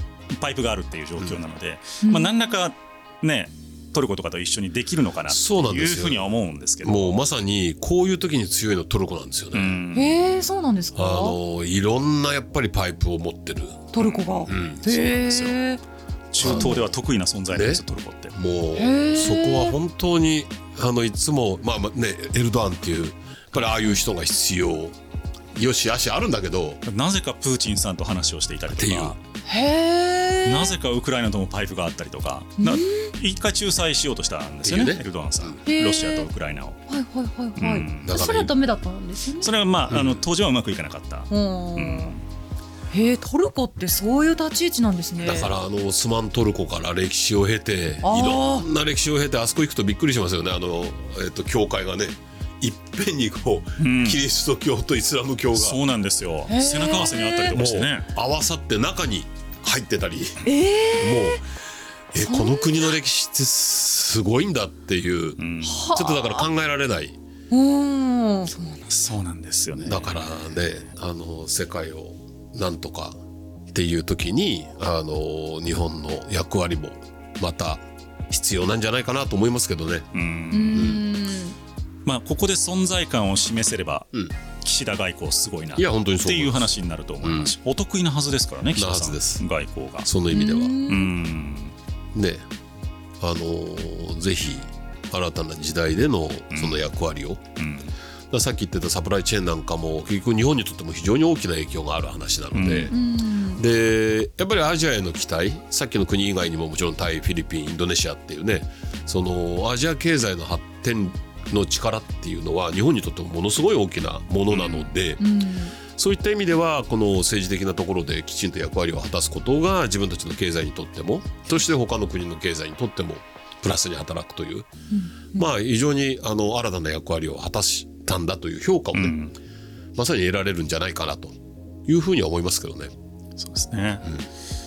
パイプがあるっていう状況なので、うん、まあ、何らかねトルコとかと一緒にできるのかなというふうには思うんですけど。もうまさにこういう時に強いのトルコなんですよね。へえそうなんですか？あのいろんなやっぱりパイプを持ってる。トルコが。うん、そうですよ中東では得意な存在なんですよ、トルコって。もうそこは本当にあのいつもまあまあねエルドアンっていうやっぱりああいう人が必要。よしあしあるんだけど。なぜかプーチンさんと話をしていたりとか。なぜかウクライナともパイプがあったりとか一回仲裁しようとしたんですよねエルドアンさん。ロシアとウクライナを。はいはいはいはい、うん、それはダメだったんですね。それはまあ,、あの当時はうまくいかなかった、うん。へえトルコってそういう立ち位置なんですね。だからあのオスマントルコから歴史を経ていろんな歴史を経てあそこ行くとびっくりしますよね。あの、えっと、教会がねいっぺんにこう、キリスト教とイスラム教が。そうなんですよ。背中合わせにあったりとかしてね。合わさって中に入ってたり、えー、もうえこの国の歴史ってすごいんだっていう、うん、ちょっとだから考えられない。うん。そうなんですよね。だからねあの世界をなんとかっていう時にあの日本の役割もまた必要なんじゃないかなと思いますけどね。うん、うん。まあ、ここで存在感を示せれば、うん、岸田外交すごいなっていう話になると思います。し、うん、お得意なはずですからね岸田さん。外交が。その意味では。うんねあのー、ぜひ新たな時代でのその役割を、うん、さっき言ってたサプライチェーンなんかも結局日本にとっても非常に大きな影響がある話なので、うん、でやっぱりアジアへの期待さっきの国以外にももちろんタイフィリピンインドネシアっていうねそのアジア経済の発展の力っていうのは日本にとってもものすごい大きなものなので、うん、そういった意味ではこの政治的なところできちんと役割を果たすことが自分たちの経済にとってもそして他の国の経済にとってもプラスに働くという、うん、まあ非常にあの新たな役割を果たしたんだという評価をね、うん、まさに得られるんじゃないかなというふうには思いますけどね。そうですね、